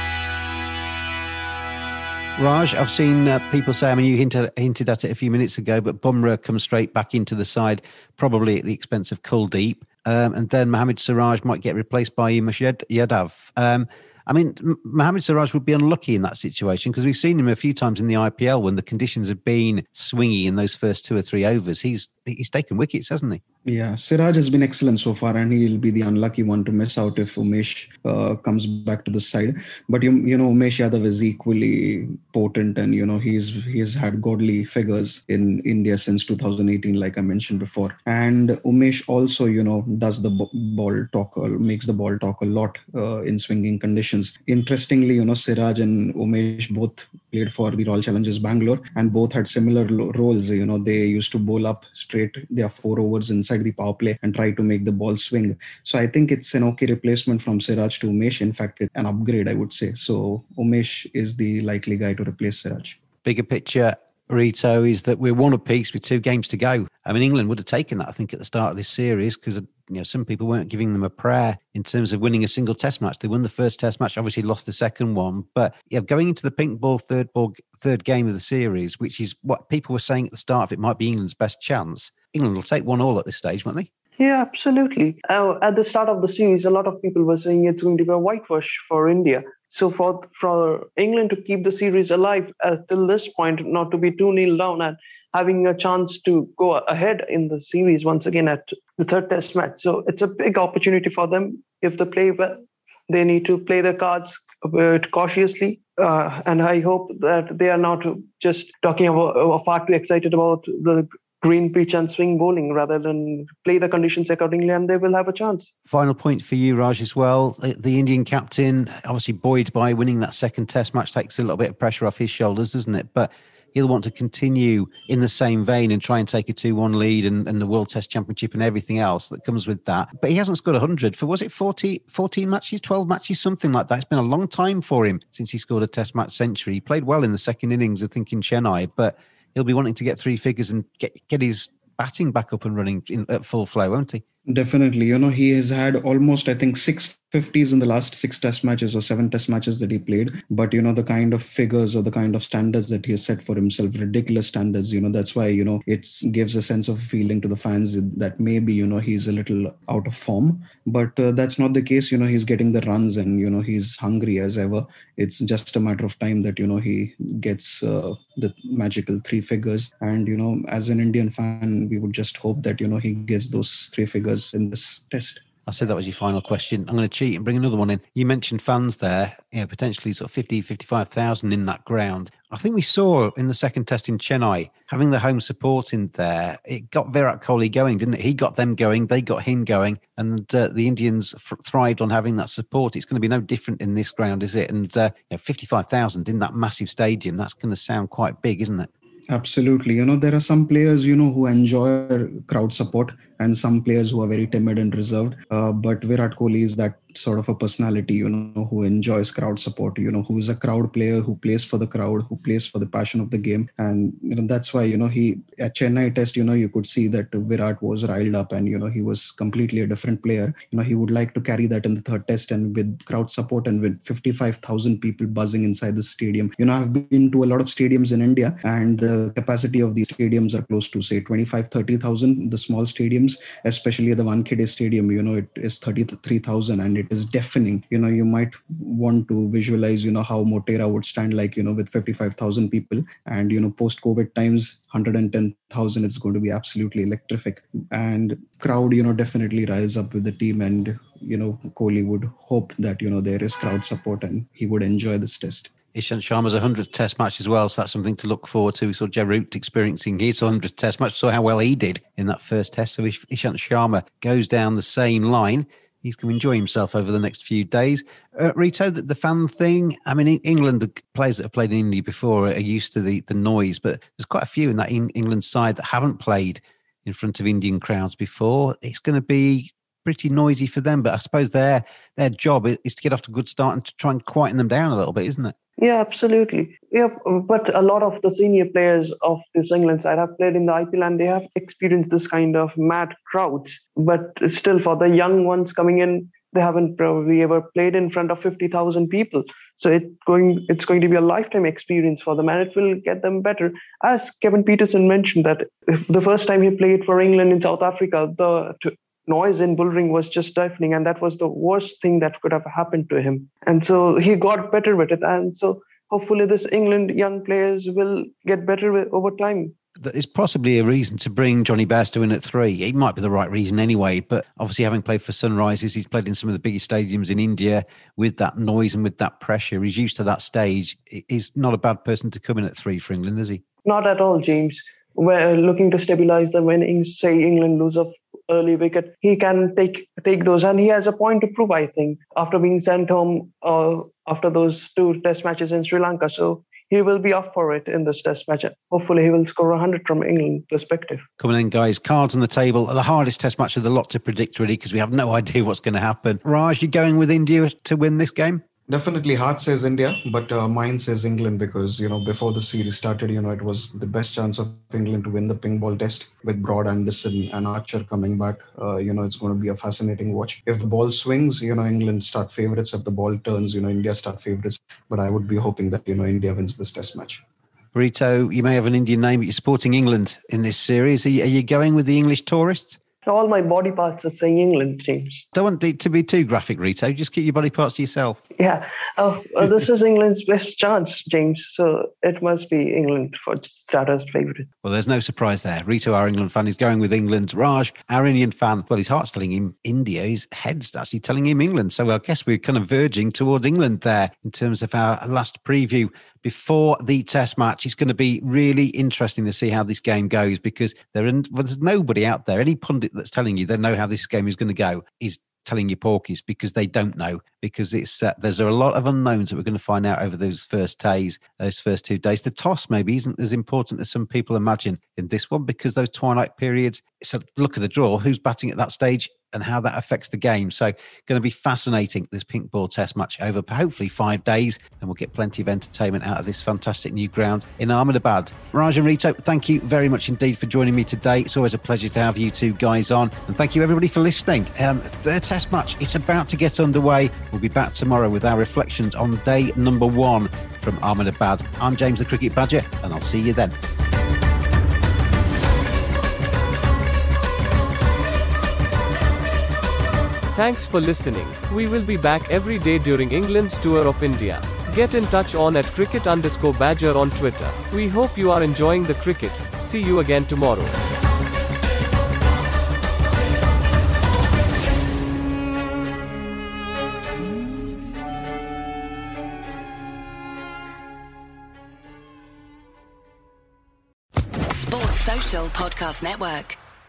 Raj, I've seen uh, people say, I mean, you hinted, hinted at it a few minutes ago, but Bumrah comes straight back into the side, probably at the expense of Kuldeep. Um, and then Mohammad Siraj might get replaced by Umesh Yadav. Um, I mean, Mohammad Siraj would be unlucky in that situation because we've seen him a few times in the IPL when the conditions have been swingy in those first two or three overs. He's he's taken wickets, hasn't he? Yeah, Siraj has been excellent so far, and he'll be the unlucky one to miss out if Umesh uh, comes back to the side. But you, you know, Umesh Yadav is equally potent, and you know he's he's had godly figures in India since 2018, like I mentioned before. And Umesh also, you know, does the ball talk, or makes the ball talk a lot uh, in swinging conditions. Interestingly, you know, Siraj and Umesh both played for the Royal Challengers Bangalore, and both had similar roles. You know, they used to bowl up straight their four overs inside the power play and try to make the ball swing. So I think it's an okay replacement from Siraj to Umesh. In fact, it's an upgrade, I would say. So Umesh is the likely guy to replace Siraj. Bigger picture, Rito, is that we're one apiece with two games to go. I mean, England would have taken that, I think, at the start of this series because you know some people weren't giving them a prayer in terms of winning a single Test match. They won the first Test match, obviously lost the second one, but yeah, going into the pink ball third ball third game of the series, which is what people were saying at the start of it might be England's best chance. England will take one all at this stage, won't they? Yeah, absolutely. Uh, at the start of the series, a lot of people were saying it's going to be a whitewash for India. So for for England to keep the series alive uh, till this point, not to be too nil down and having a chance to go ahead in the series once again at the third Test match. So it's a big opportunity for them if they play well. They need to play their cards cautiously, uh, and I hope that they are not just talking about uh, far too excited about the green pitch and swing bowling rather than play the conditions accordingly and they will have a chance. Final point for you, Raj, as well. The Indian captain, obviously buoyed by winning that second test match, takes a little bit of pressure off his shoulders, doesn't it? But he'll want to continue in the same vein and try and take a 2 1 lead and, and, the World Test Championship and everything else that comes with that. But he hasn't scored 100 for, was it 40, 14 matches, 12 matches, something like that? It's been a long time for him since he scored a Test match century. He played well in the second innings, I think, in Chennai, but he'll be wanting to get three figures and get get his batting back up and running in, at full flow, won't he? Definitely. You know, he has had almost, I think, six 50s in the last six test matches or seven test matches that he played. But, you know, the kind of figures or the kind of standards that he has set for himself, ridiculous standards, you know, that's why, you know, it gives a sense of feeling to the fans that maybe, you know, he's a little out of form. But uh, that's not the case. You know, he's getting the runs and, you know, he's hungry as ever. It's just a matter of time that, you know, he gets uh, the magical three figures. And, you know, as an Indian fan, we would just hope that, you know, he gets those three figures in this test. I said that was your final question. I'm going to cheat and bring another one in. You mentioned fans there, you know, potentially sort of 50, 55,000 in that ground. I think we saw in the second test in Chennai, having the home support in there, it got Virat Kohli going, didn't it? He got them going, they got him going, and uh, the Indians f- thrived on having that support. It's going to be no different in this ground, is it? And uh, you know, 55,000 in that massive stadium, that's going to sound quite big, isn't it? Absolutely. You know, there are some players, you know, who enjoy crowd support and some players who are very timid and reserved. Uh, but Virat Kohli is that sort of a personality, you know, who enjoys crowd support, you know, who is a crowd player, who plays for the crowd, who plays for the passion of the game. And, you know, that's why, you know, he at Chennai test, you know, you could see that Virat was riled up and, you know, he was completely a different player. You know, he would like to carry that in the third test and with crowd support and with 55,000 people buzzing inside the stadium. You know, I've been to a lot of stadiums in India and the capacity of these stadiums are close to say 25, 30,000. The small stadiums, especially at the Wankhede Stadium, you know, it is 33,000 and it is deafening. You know you might want to visualize you know how motera would stand like you know with 55000 people. And you know post covid times 110000 is going to be absolutely electric and crowd you know definitely rise up with the team. And you know kohli would hope that you know there is crowd support and he would enjoy this test Ishant Sharma's 100th test match as well, so that's something to look forward to. We saw Joe Root experiencing his 100th test match, saw how well he did in that first test. So if Ishant Sharma goes down the same line, he's going to enjoy himself over the next few days. Uh, Rito, the, the fan thing. I mean, England, the players that have played in India before are used to the, the noise, but there's quite a few in that in England side that haven't played in front of Indian crowds before. It's going to be pretty noisy for them, but I suppose their their job is to get off to a good start and to try and quieten them down a little bit, isn't it? Yeah, absolutely. Yeah, but a lot of the senior players of this England side have played in the IPL and they have experienced this kind of mad crowds. But still, for the young ones coming in, they haven't probably ever played in front of 50,000 people. So it's going, it's going to be a lifetime experience for them and it will get them better. As Kevin Pietersen mentioned, that the first time he played for England in South Africa, the noise in bullring was just deafening and that was the worst thing that could have happened to him and so he got better with it and so hopefully this england young players will get better with, over time that is possibly a reason to bring Jonny Bairstow in at three. It might be the right reason anyway, but obviously having played for Sunrisers, he's played in some of the biggest stadiums in India with that noise and with that pressure. He's used to that stage. He's not a bad person to come in at three for England, is he? Not at all, James. We're looking to stabilize them when, say, England lose a early wicket. He can take take those, and he has a point to prove. I think after being sent home uh, after those two Test matches in Sri Lanka, so he will be up for it in this test match. Hopefully, he will score 100 from England perspective. Coming in, guys, cards on the table. The hardest test match of the lot to predict, really, because we have no idea what's going to happen. Raj, you going with India to win this game? Definitely, heart says India, but uh, mind says England because you know before the series started, you know it was the best chance of England to win the ping ball test with Broad, Anderson, and Archer coming back. Uh, you know it's going to be a fascinating watch. If the ball swings, you know England start favourites. If the ball turns, you know India start favourites. But I would be hoping that you know India wins this test match. Rito, you may have an Indian name, but you're supporting England in this series. Are you, are you going with the English tourists? All my body parts are saying England, James. Don't want it to be too graphic, Rito. Just keep your body parts to yourself. Yeah. Oh, uh, this is England's best chance, James. So it must be England for starters' favourite. Well, there's no surprise there. Rito, our England fan, is going with England. Raj, our Indian fan, well, his heart's telling him India. His head's actually telling him England. So I guess we're kind of verging towards England there in terms of our last preview before the test match. It's going to be really interesting to see how this game goes because there there's nobody out there, any pundit that's telling you they know how this game is going to go is telling you porkies because they don't know because it's uh, there's a lot of unknowns that we're going to find out over those first days those first two days the toss maybe isn't as important as some people imagine in this one because those twilight periods it's a look at the draw who's batting at that stage and how that affects the game. So, going to be fascinating this pink ball test match over hopefully five days, and we'll get plenty of entertainment out of this fantastic new ground in Ahmedabad. Raj and Rito, thank you very much indeed for joining me today. It's always a pleasure to have you two guys on, and thank you everybody for listening. Um, third test match, it's about to get underway. We'll be back tomorrow with our reflections on day number one from Ahmedabad. I'm James the Cricket Badger, and I'll see you then. Thanks for listening. We will be back every day during England's tour of India. Get in touch on at cricket underscore badger on Twitter. We hope you are enjoying the cricket. See you again tomorrow. Sports Social Podcast Network.